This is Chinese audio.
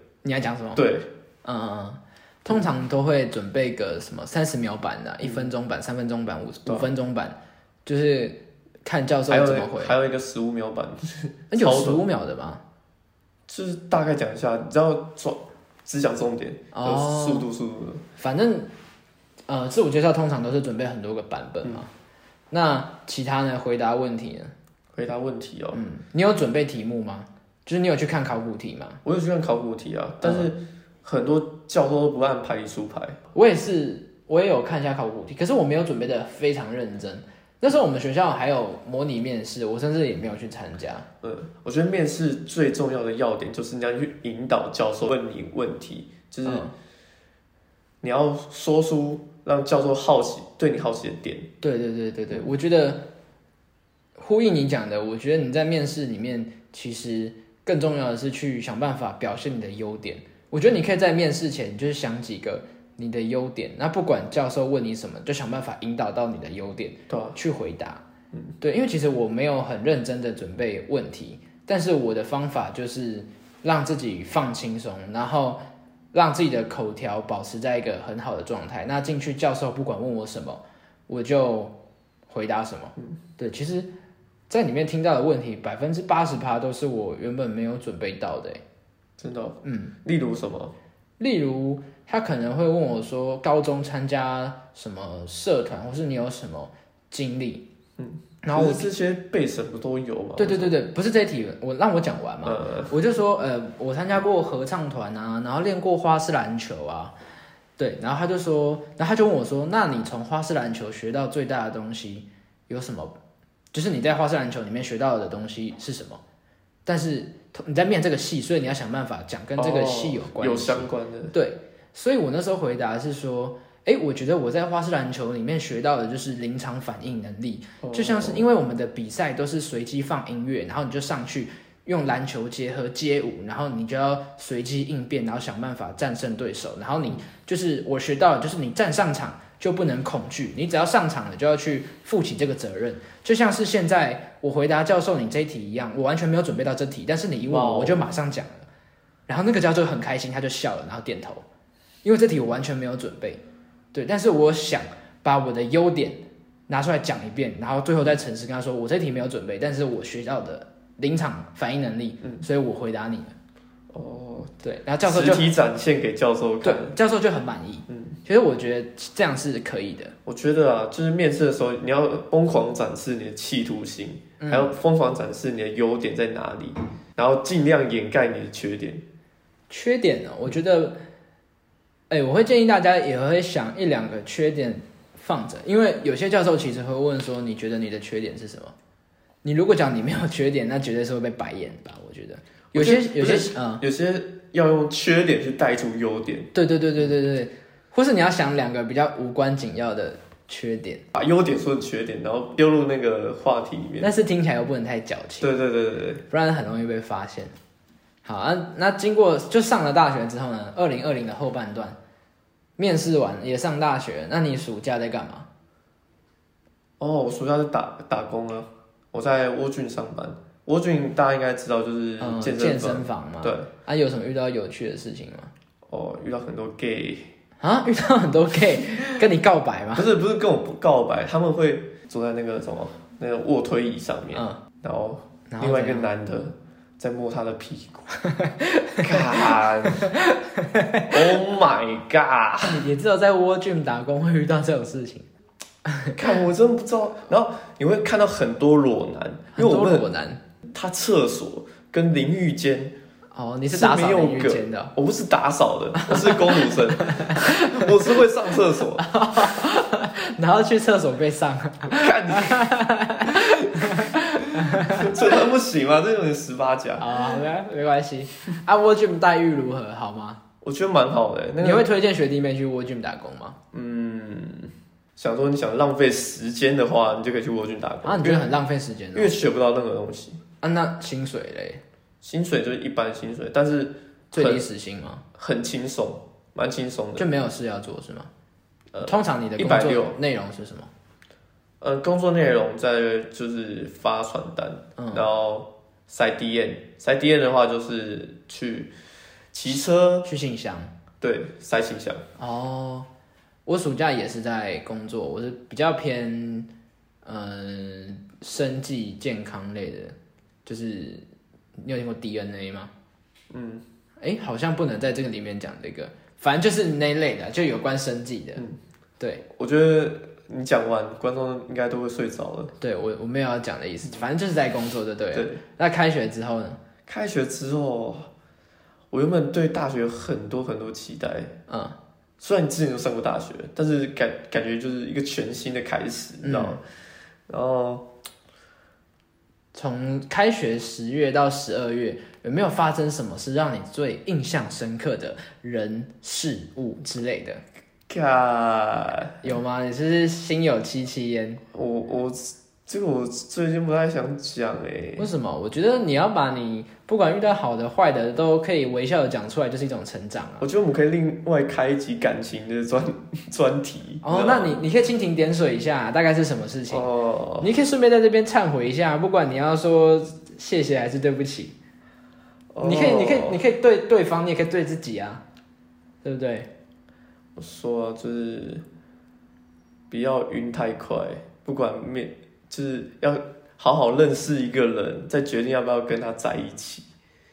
你要讲什么？对，嗯嗯，嗯，通常都会准备个什么三十秒版的、一分钟版、三分钟版、五嗯对啊五分钟版，就是看教授还有怎么回。还有一个十五秒版，那有超十五秒的吗？就是大概讲一下，你知道抓只讲重点，哦速度速度的，反正呃，自我介绍通常都是准备很多个版本嗯嘛。那其他呢？回答问题呢？回答问题哦。嗯，你有准备题目吗？就是你有去看考古题吗？我有去看考古题啊，但是很多教授都不按牌理出牌，我也是，我也有看一下考古题，可是我没有准备的非常认真。那时候我们学校还有模拟面试，我甚至也没有去参加。嗯，我觉得面试最重要的要点就是你要去引导教授问你问题，就是嗯你要说出让教授好奇对你好奇的点。对对对对对，我觉得呼应你讲的，我觉得你在面试里面其实更重要的是去想办法表现你的优点。我觉得你可以在面试前就是想几个你的优点，那不管教授问你什么，就想办法引导到你的优点对啊，去回答。对，因为其实我没有很认真的准备问题，但是我的方法就是让自己放轻松，然后让自己的口条保持在一个很好的状态。那进去教授不管问我什么，我就回答什么。对，其实，在里面听到的问题，百分之八十趴都是我原本没有准备到的欸。真的哦、嗯，例如什么？例如，他可能会问我说，高中参加什么社团，或是你有什么经历？嗯，然后可我是这些备审不都有吗？对对对对，不是这一题，我让我讲完嘛。呃，我就说，呃，我参加过合唱团啊，然后练过花式篮球啊，对，然后他就说，然后他就问我说，那你从花式篮球学到最大的东西有什么？就是你在花式篮球里面学到的东西是什么？但是你在面这个戏，所以你要想办法讲跟这个戏有关哦有系。相关的，对，所以我那时候回答是说，诶，我觉得我在花式篮球里面学到的就是临场反应能力，哦就像是因为我们的比赛都是随机放音乐，然后你就上去用篮球结合街舞，然后你就要随机应变，然后想办法战胜对手。然后你就是我学到的就是你站上场就不能恐惧，你只要上场了就要去负起这个责任。就像是现在我回答教授你这一题一样，我完全没有准备到这题，但是你一问哇我哦我就马上讲了。然后那个教授很开心，他就笑了，然后点头，因为这题我完全没有准备。对，但是我想把我的优点拿出来讲一遍，然后最后再诚实跟他说，我这题没有准备，但是我学到的临场反应能力，嗯所以我回答你了。哦，对，然后啊教授实就体展现给教授对看。教授就很满意。嗯，其实我觉得这样是可以的。我觉得啊，就是面试的时候，你要疯狂展示你的企图心，嗯还要疯狂展示你的优点在哪里，然后尽量掩盖你的缺点。缺点呢，我觉得，哎、我会建议大家也会想一两个缺点放着，因为有些教授其实会问说，你觉得你的缺点是什么？你如果讲你没有缺点，那绝对是会被白眼吧？我觉得有些我觉得有不些嗯，有些要用缺点去带出优点，对对对对对对，或是你要想两个比较无关紧要的缺点，把优点说成缺点，然后丢入那个话题里面。但是听起来又不能太矫情。对对对对对，不然很容易被发现。好啊，那经过就上了大学之后呢，二零二零的后半段，面试完也上大学，那你暑假在干嘛？哦，我暑假是打打工啊，我在沃郡上班。沃郡大家应该知道，就是嗯，健健房。身房嘛。对，啊，有什么遇到有趣的事情吗？哦，遇到很多 gay，啊， 遇到很多 gay 跟你告白吗？不是不是跟我告白，他们会坐在那个什么那个卧推椅上面，嗯，然后然后另外一怎样个男的在摸他的屁股，看，Oh my god！啊也只有在 War Gym 打工会遇到这种事情，看我真的不知道，然后你会看到很多裸男，因很为多我们裸男。他厕所跟淋浴间，哦，你是是打扫没有淋浴梗间的哦， 我不是打扫的，我是公主生，我是会上厕所，然后去厕所被上， 看你，这真的不行吗？这有点十八加，啊、好的，没关系。啊，War Gym 待遇如何？好吗？我觉得蛮好的、那你个会推荐学弟妹去 War Gym 打工吗？想说你想浪费时间的话，你就可以去蜗居打工，啊，你觉得很浪费时间因哦。为学不到任何东西，啊，那薪水嘞？薪水就是一般薪水，但是最低时薪吗？很轻松，蛮轻松的。就没有事要做是吗？呃通常你的工作160内容是什么？嗯，工作内容在就是发传单，嗯然后塞 DM，塞 DM 的话就是去骑车，去信箱。对，塞信箱。哦，我暑假也是在工作，我是比较偏嗯、生计健康类的，就是你有听过 DNA 吗？嗯，哎，好像不能在这个里面讲这个，反正就是那类的，就有关生计的。嗯对，我觉得你讲完，观众应该都会睡着了。对我我没有要讲的意思，反正就是在工作就对了。对，那开学之后呢？开学之后，我原本对大学有很多很多期待，嗯，虽然之前就上过大学，但是感感觉就是一个全新的开始，你知道吗？然后从开学十月到十二月，有没有发生什么是让你最印象深刻的人、事物之类的？看有吗？你是不是心有戚戚焉？我我这个我最近不太想讲哎、为什么？我觉得你要把你不管遇到好的坏的都可以微笑的讲出来，就是一种成长啊。我觉得我们可以另外开一集感情的专专题。哦，知那道吗你你可以蜻蜓点水一下，大概是什么事情？哦，你可以顺便在这边忏悔一下，不管你要说谢谢还是对不起，你可以，你可以，你以，可以对对方，你也可以对自己啊，对不对？我说啊就是不要晕太快，不管面就是要好好认识一个人，再决定要不要跟他在一起。